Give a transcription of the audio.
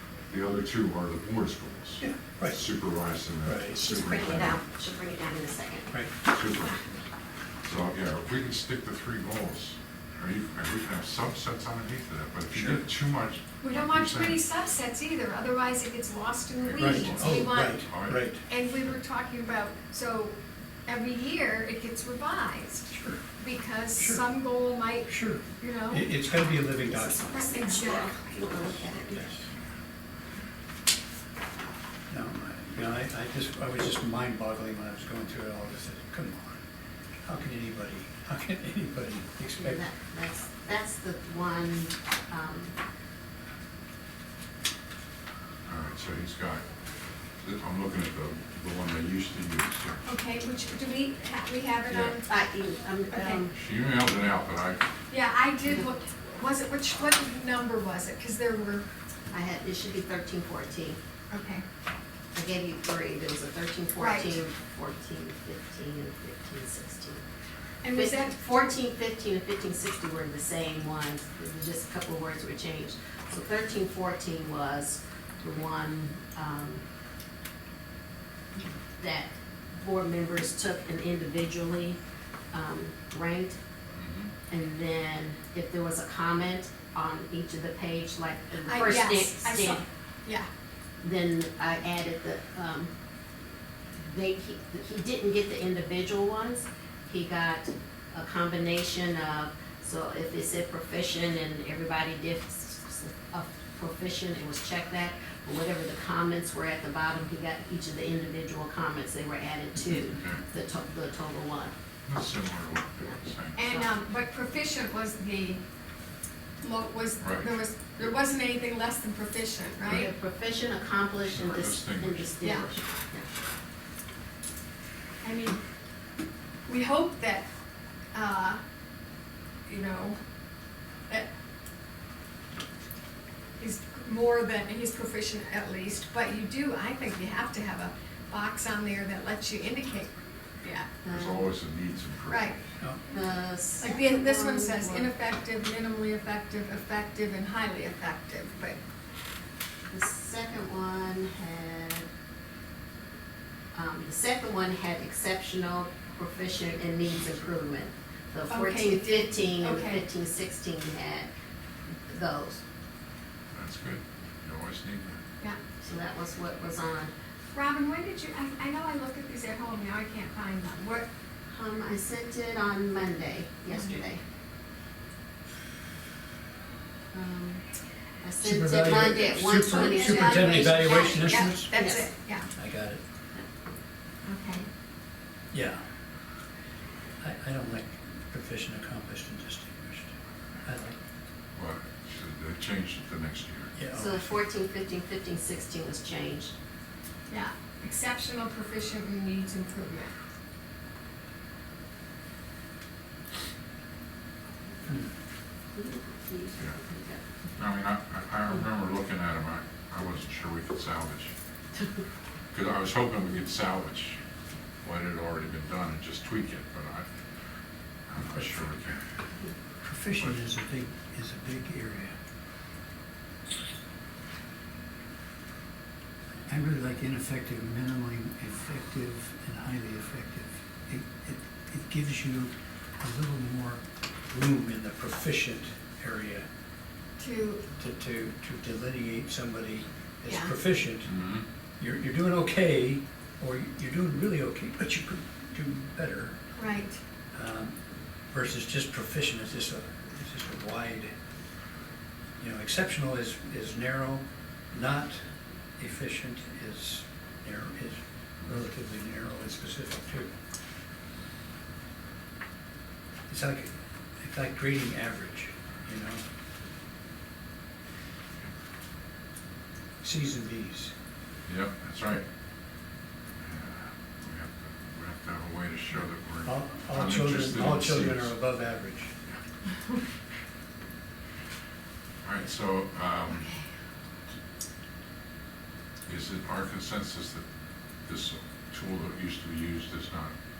The other two are the board's goals. Yeah, right. Supervised and Right. the Just She's bringing it superintendent. down, she'll bring it down in a second. right. Super. So, yeah, if we can stick to three goals, or you, or we can have subsets underneath of that, but if you Sure. get too much. We like don't want you're too many saying, subsets either, otherwise it gets lost in the Right, weeds. We oh, want- right, right, And we were talking about, so every year it gets revised, sure, because Sure. some goal might, sure. you know. It, it's gonna be a living document, This is Exactly. small, if you wanna look at yes. it. No, I- you know, I, I just, I was just mind boggling when I was going through it all, I said, come on. How can anybody, how can anybody Yeah, expect? that- That's, that's the one, um, All right, so he's got, I'm looking at the, the one they used to use. here. Okay, which, do we, ha- we have it on, I, you, um, Okay. um, She emailed it out, but I, yeah, I did look, was it, which, what number was it? Because there were, I had, it should be thirteen fourteen. okay, I gave you three, there was a thirteen Right. fourteen, fourteen fifteen, and fifteen sixteen. and was that? Fourteen fifteen and fifteen sixty were the same ones, it was just a couple of words were changed. So thirteen fourteen was the one, um, that board members took and individually, um, ranked. mhm. And then if there was a comment on each of the page, like in the I- first stand, yes, I saw- stand, Yeah, then I added the, um, they, he, he didn't get the individual ones. He got a combination of, so if it said proficient and everybody did s- s- a proficient, it was check that. But whatever the comments were at the bottom, he got each of the individual comments, they were added to Okay. the to, the total one. That's similar to what they were saying. and, um, but proficient was the, lo- was, Right. there was, there wasn't anything less than proficient, right? Yeah, Proficient, accomplished, and dis- and Distinguished. distinguished. Yeah. I mean, we hope that, uh, you know, that he's more than, he's proficient at least, but you do, I think you have to have a box on there that lets you indicate, yeah. There's Um, always a needs improvement. Right, No, The like the- Uh, second this one says was- ineffective, minimally effective, effective, and highly effective, but, The second one had, um, the second one had exceptional, proficient, and needs improvement. The Okay. fourteen fifteen and Okay. fifteen sixteen had those, That's good. You always need that. yeah. so that was what was on. Robin, when did you, I, I know I looked at these at home, now I can't find them, what, Um, I sent it on Monday, yesterday. Um, I sent it Supervalu- Monday at one super- twenty. superintendent evaluation Yeah, issues? That's Yes. it, yeah, I got it, okay. yeah. I, I don't like proficient, accomplished, and distinguished. I like, But should they change it the next year? yeah. Oh. So fourteen fifteen, fifteen sixteen was changed. Yeah, exceptional proficient and needs improvement. Hmm. I mean, I, I- I remember looking at them, I, I wasn't sure we could salvage. Because I was hoping we could salvage what had already been done and just tweak it, but I, I'm not sure we can. Proficient is a big, is a big area. I really like ineffective, minimally effective, and highly effective. It, it, it gives you a little more room in the proficient area To, to, to, to delineate somebody as Yeah. proficient. You're, you're doing okay, or you're doing really okay, but you could do better, right, um, versus just proficient, it's just a, it's just a wide, you know, exceptional is, is narrow, not efficient is narrow, is relatively narrow and specific too. It's like, it's like grading average, you know? Cs and Ds. Yep, that's right. Yeah, We have to, we have to have a way to show that All, we're all children, uninterested all in children Cs. are above average. All right, so, um, is it our consensus that this tool that used to be used is not,